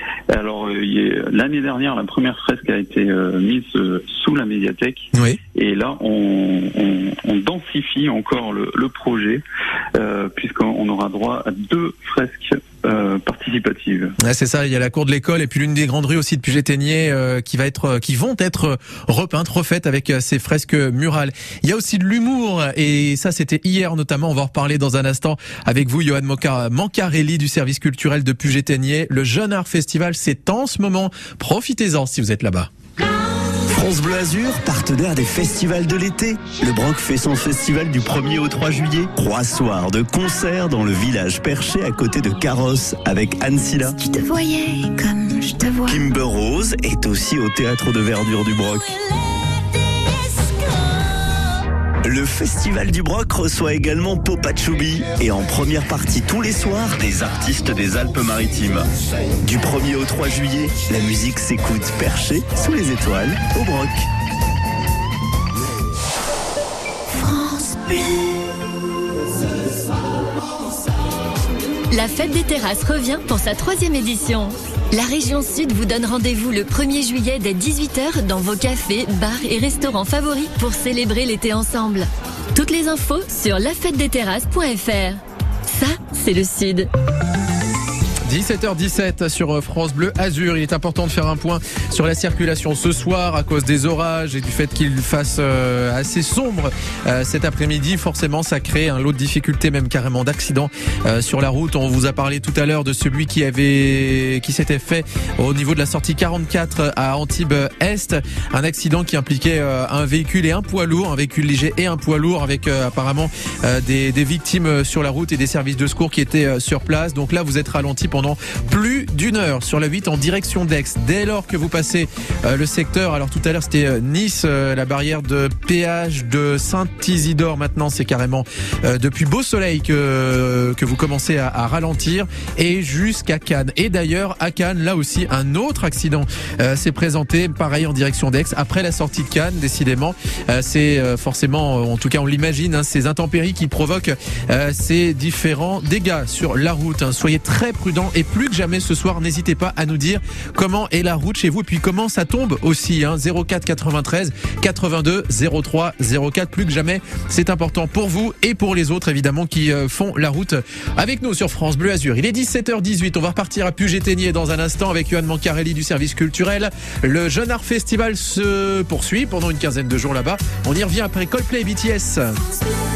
Alors l'année dernière, la première fresque a été mise sous la médiathèque. Oui. Et là, on, on, on densifie encore le, le projet puisqu'on aura droit à deux fresques euh, participative. c'est ça, il y a la cour de l'école et puis l'une des grandes rues aussi de Puget-Ténier euh, qui va être, qui vont être repeintes, refaites avec euh, ces fresques murales. Il y a aussi de l'humour et ça c'était hier notamment. On va en reparler dans un instant avec vous, Johan Mancarelli du service culturel de Puget-Ténier. Le Jeune Art Festival, c'est en ce moment. Profitez-en si vous êtes là-bas. France Bleu Azur, partenaire des festivals de l'été. Le Broc fait son festival du 1er au 3 juillet. Trois soirs de concerts dans le village perché à côté de Carrosse avec Anne Silla. tu te voyais comme je te vois. Kimber Rose est aussi au théâtre de verdure du Broc. Le Festival du Broc reçoit également Popachoubi et en première partie tous les soirs des artistes des Alpes-Maritimes. Du 1er au 3 juillet, la musique s'écoute perchée sous les étoiles au Broc. France La fête des terrasses revient pour sa troisième édition. La région Sud vous donne rendez-vous le 1er juillet dès 18h dans vos cafés, bars et restaurants favoris pour célébrer l'été ensemble. Toutes les infos sur lafêtedesteterrasses.fr. Ça, c'est le Sud. 17h17 sur France Bleu Azur. Il est important de faire un point sur la circulation ce soir à cause des orages et du fait qu'il fasse euh, assez sombre euh, cet après-midi. Forcément, ça crée un lot de difficultés, même carrément d'accidents euh, sur la route. On vous a parlé tout à l'heure de celui qui avait, qui s'était fait au niveau de la sortie 44 à Antibes Est. Un accident qui impliquait un véhicule et un poids lourd, un véhicule léger et un poids lourd avec apparemment des, des, victimes sur la route et des services de secours qui étaient sur place. Donc là, vous êtes ralenti pendant pendant plus d'une heure sur la 8 en direction d'Aix. Dès lors que vous passez euh, le secteur, alors tout à l'heure c'était euh, Nice, euh, la barrière de péage de Saint-Isidore. Maintenant c'est carrément depuis Beau Soleil que que vous commencez à, ralentir et jusqu'à Cannes. Et d'ailleurs à Cannes, là aussi un autre accident s'est présenté, pareil en direction d'Aix après la sortie de Cannes. Décidément, c'est forcément, en tout cas on l'imagine, hein, ces intempéries qui provoquent ces différents dégâts sur la route. Hein. Soyez très prudents et plus que jamais ce soir, n'hésitez pas à nous dire comment est la route chez vous et puis comment ça tombe aussi. Hein. 04 93 82 03 04. Plus que jamais, c'est important pour vous et pour les autres évidemment qui euh, font la route avec nous sur France Bleu Azur. Il est 17h18. On va repartir à Puget-Ténier dans un instant avec Johan Mancarelli du service culturel. Le Jeune Art Festival se poursuit pendant une quinzaine de jours là-bas. On y revient après Coldplay